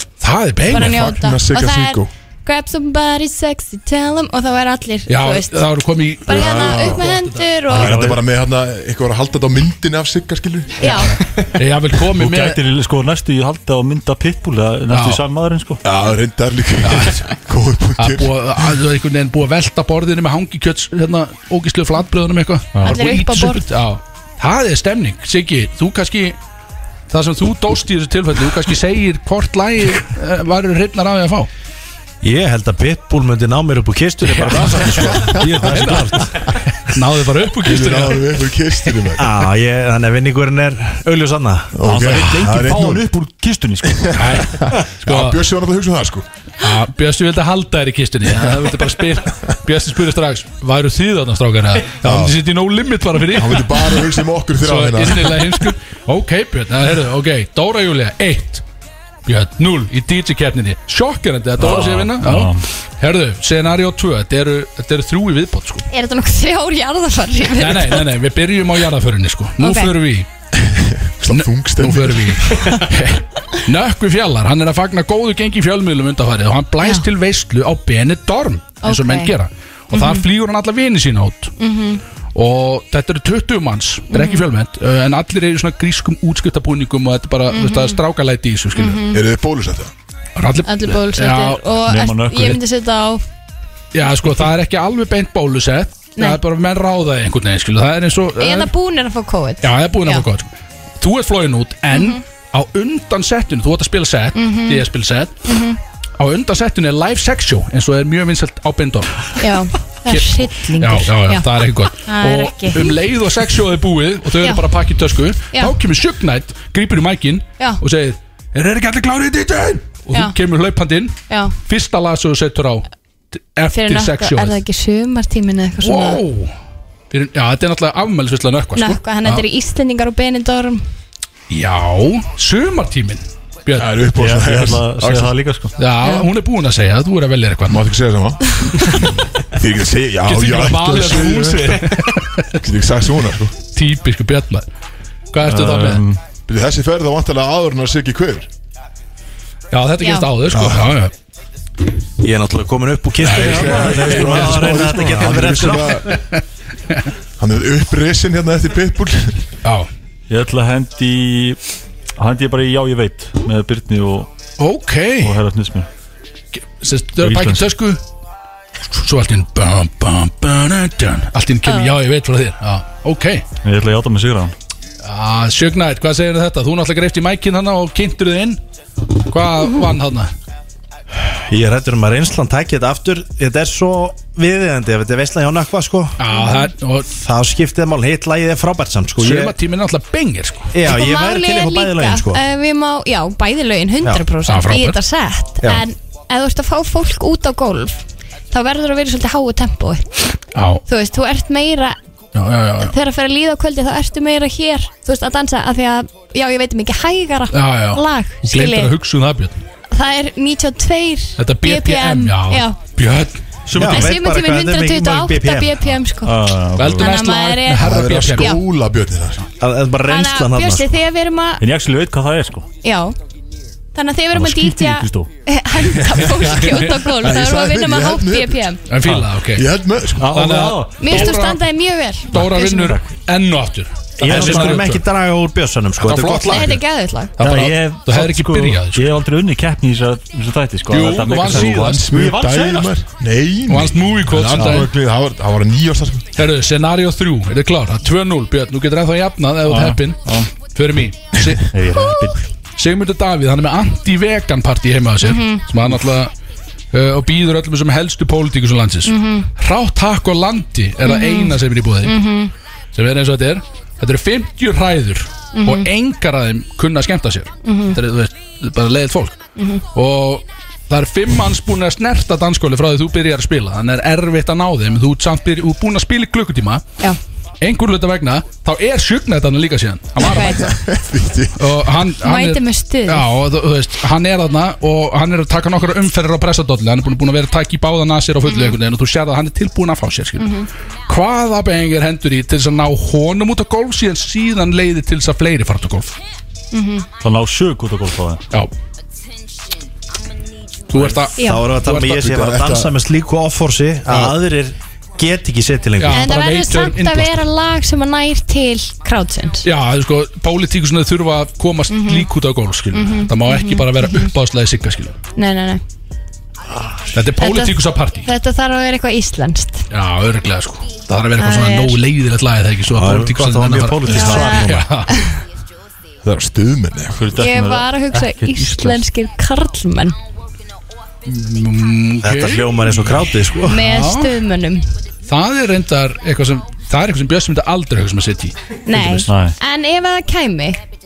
Það er bara beinar njóta fagna og Sigga það er Siggo. grab somebody sexy, tell them og þá er allir, Já, þú veist það voru komið í bara hérna upp með hendur Það og er þetta bara með hérna, eitthvað var að halda þetta á myndinni af sigga skilur já, Já, vel komið Þú með gætir sko næstu í halda og mynda pitbull eða næstu Já. í sammaðurinn sko Já, reyndar líka Góður að punktur búa, að það er einhvern veginn búið að velta borðinu með hangi kjöts, hérna, ógíslu flatbröðunum eitthvað Allir Búið að upp á ýta borð. upp- Já, það er stemning, Siggi, þú kannski það sem þú dóst í þessu tilfellu, þú kannski segir hvort lagi eh, varir hrifnar af því að fá Ég held að Bitbull myndi ná mér upp úr kistunni bara dansandi sko Ég held að það sé klart Náðu bara upp úr Þú kistunni náður við upp úr kistunni með Á, Ah, ég, þannig að vinningurinn er augljós annað Ok, Það það er er lengi eitt fáan núll. upp úr kistunni sko Já, Bjössi var náttúrulega að hugsa um það sko Já, Bjössi vildi halda þér í kistunni Það vildi bara spyr Bjössi spyrir strax Væru þið þarna strákar eða? Já, hann sitt í no limit bara fyrir Hann ykkur vildi bara hugsa um okkur Svo þegar að hérna innilega heimskur Ok Björn, það herðu, ok Dóra Júlia, 1 Björn, 0 í DJ-keppninni Sjokkerandi að Dóra sé að vinna Já. Herðu, scenario 2 Þetta eru, þetta eru þrjú í viðbót sko er þetta nokkuð þrjár jarðarfar ég Nei, veit nei, nei, nei, við byrjum á jarðaförinni sko Nú Ok. förum við í Slapp Nú þungstemning förum við í Nökkvi Fjallar, hann er að fagna góðu gengi í fjölmiðlum undanfarið og hann blæst til veistlu á Benidorm eins og Ok. Mhm. menn gera og þar flýgur hann alla vini sína út og þetta eru 20 manns þetta Mhm. er ekki fjölmennt, uh, en allir eru í svona grískum útskiptabúningum og þetta er bara mm -hmm. Mhm. strákalæti í þessu skilur mm Eru þið bólusett það? -hmm. allir bólusettir og nema ert- nökkvi. ég myndi setja á Já, sko, það er ekki alveg beint bólusett Nei. það er bara menn ráðaði einhvern veginn skilur það er eins og eh, eða búnir hérna að fá COVID Já, það er búin að Já. Mhm. fá gott sko. Þú ert flóin út, en á undan settinu, þú ert að spila set mm -hmm. ég er að spila set Mhm. á undan settinu er live sex show eins og er mjög vinsalt á bindum já, það er já, hryllingur já, já, það er ekki gott Það er og ekki. um leið og sex show er búið og þau eru Já. bara að pakka í tösku Já. þá kemur sjögnætt, grýpur í mækin Já. og segir, er þeir ekki allir klárið í DJ-n? og Já. þú kemur hlaupandi inn Já. fyrsta lag sem þú setur á t- fyrir eftir sex nökkva, show er það ekki sumartímin eða eitthvað svona wow Fyrir- Já, þetta er náttúrulega afmælisvisla nökkva sko. nökkva, þannig að Já. þetta eru Íslendingar og Benidorm Já, sumartíminn Björn, Það eru upp á Ég svona ég ætla að segja Axel, það líka sko já, hún er búin að segja að þú er að velja þér eitthvað Máttu ekki segja það maður? Þið er ekki að segja, já, Getur ekki já, bara valið það sem hún Þið er ekki sagt svona sko Típisku björnmað Hvað ertu það með? Um, Byrju, Þessi ferð á vantarlega áður en að sigja kveður Já, þetta Já. gerist áður sko já, já. Ég er náttúrulega komin upp úr kistunni sko. Hann er svona Hann er upprisin hérna eftir Pitbull já. Ég ætla að hendi hendi ég bara í Já ég veit með Byrni og, Ok og Herra Knusmi Sest, Þau eru Og pakkin íslensku. tösku Svo allt inn bam, bam, bam, dun. Allt inn kemur, já ég veit frá þér já, Ok, Ég ætla að játa með sigraðan já, sjögnætt, hvað segir þetta? Þú náttúrulega greift í mækin hana og kynntur þið inn Hvað vann hana? Ég er hættur um að reynslan tækja þetta aftur Þetta er svo viðiðandi ef þetta er veistlan hjá nakva sko Já, það, og Það skiptið mál, hitt lagið er frábært samt sko Ég- sömatímin er náttúrulega bengir sko Já, Og ég væri málið til er eitthvað bæði lagin sko eh, við má, já, bæði lögin Já, 100% frábært. í þetta sett Já. en ef þú ert að fá fólk út á gólf þá verður að vera í svolítið háu tempói Já, þú veist, þú ert meira já, já, já, já. þegar að fyrir að líða á kvöldi þá ertu meira hér þú veist, að dansa af því að já, ég veit mikið hægara Já, já. lag Þú skilji. glemtir að hugsa um það Björn það er 92 Þetta er BPM, já. já. Björn Já, en veit bara sumartíminn hvað þetta er mikið mörg 128 BPM sko Veldu næst Þannig að lag maður er- með herra Það er að BPM skóla björnina sko. Það er bara þannig reynslan að hann Björsi, sko. þegar við erum að En ég actually veit hvað það er sko já, þannig að þegar við Það erum að var skítið í Kristó. dítja henda fólki út á gólf Ég þá erum við sagði að vinna þér, með ég hátt held mér. BPM En fíla, ok Ég held með sko Þannig að- Mér finnst þú Dóra- standaði mjög vel Dóra Bjössi vinnur minn. enn og aftur Ég Það er við bara- skulum ekki draga úr bjössanum sko Þetta er flott Nei, lag þetta er gæðið lag Það er bara- ég- Þú hefðir ekki sko, byrjað sko. Ég hef aldrei unni keppni í þessu- þessu þætti sko Jú, Þetta þú make vannst sense. síðast. Vannst Ég mjög vann dægin síðast. maður Nei Þú vannst movie quotes um Það daginn. var- það var- það var nýjast sko Herru, scenario 3, er þetta klár? Það er 2-0, Björn, nú getur ennþá jafnað ef þú ert heppin Fyrir mig Nei, ég er heppinn. Sigmundur Davíð, hann er með anti-vegan partí heima á sér sem hann alltaf uh, og býður öllum sem helstu pólitíkus og landsins mm Rátt hakk og landi er það eina sem er í búði sem er eins og þetta er Þetta eru 50 ræður og Mhm. engar af þeim kunna að skemmta sér Þetta er, þú veist, þetta er bara leiðið fólk Mhm. og það er fimm manns búin að snerta danskóli frá því þú byrjar að spila þannig er erfitt að ná þeim þú ert samt byrj, þú ert búin að spila í klukkutíma Já, einhver hluta vegna, þá er sjögnættan líka síðan hann var að Ok. mæta og hann, hann Mæti er- með stuð. já, og þú, þú veist, hann er þarna og hann er að taka nokkra umferðir á pressadolli hann er búin, búin að vera að taka í báða nasir á Mhm. fullu einhvern veginn og þú sér að hann er tilbúin að fá sér mm -hmm. hvaða bengir hendur í til þess að ná honum út á golf síðan síðan leiði til þess að fleiri fara út á golf Það ná sög út á gólf á það já, Þú ert að Já. Þá erum við að tala um að ég sé að fara að dansa með slíku offorsi að aðrir get ekki setið Já. lengur En það bara verður nature samt að innblástur. vera lag sem að nær til krátsins Já, það er sko, pólitíkusinu þurfa að komast Mhm. lík út á gól, skilur Það má ekki bara vera uppáðslega sigga, skilur Nei, nei, nei Þetta er pólitíkus að partí Þetta þarf að vera eitthvað íslenskt Já, örglega, sko Það þarf að vera eitthvað Það svona er- nógu leiðilegt lag, er það ekki Svo að Það er pólitíkusinu gott að það var nenna mjög fara- pólitískt Já. svar núna. Já, Það er stuðmenni Ég var að hugsa íslenskir karlmenn mm, ok. Þetta hljómar eins og krátið sko með stuðmönnum Það er reyndar eitthvað sem Það er eitthvað sem Björn sem þetta aldrei hugsa með sitt í Nei, Nei. en ef að það kæmi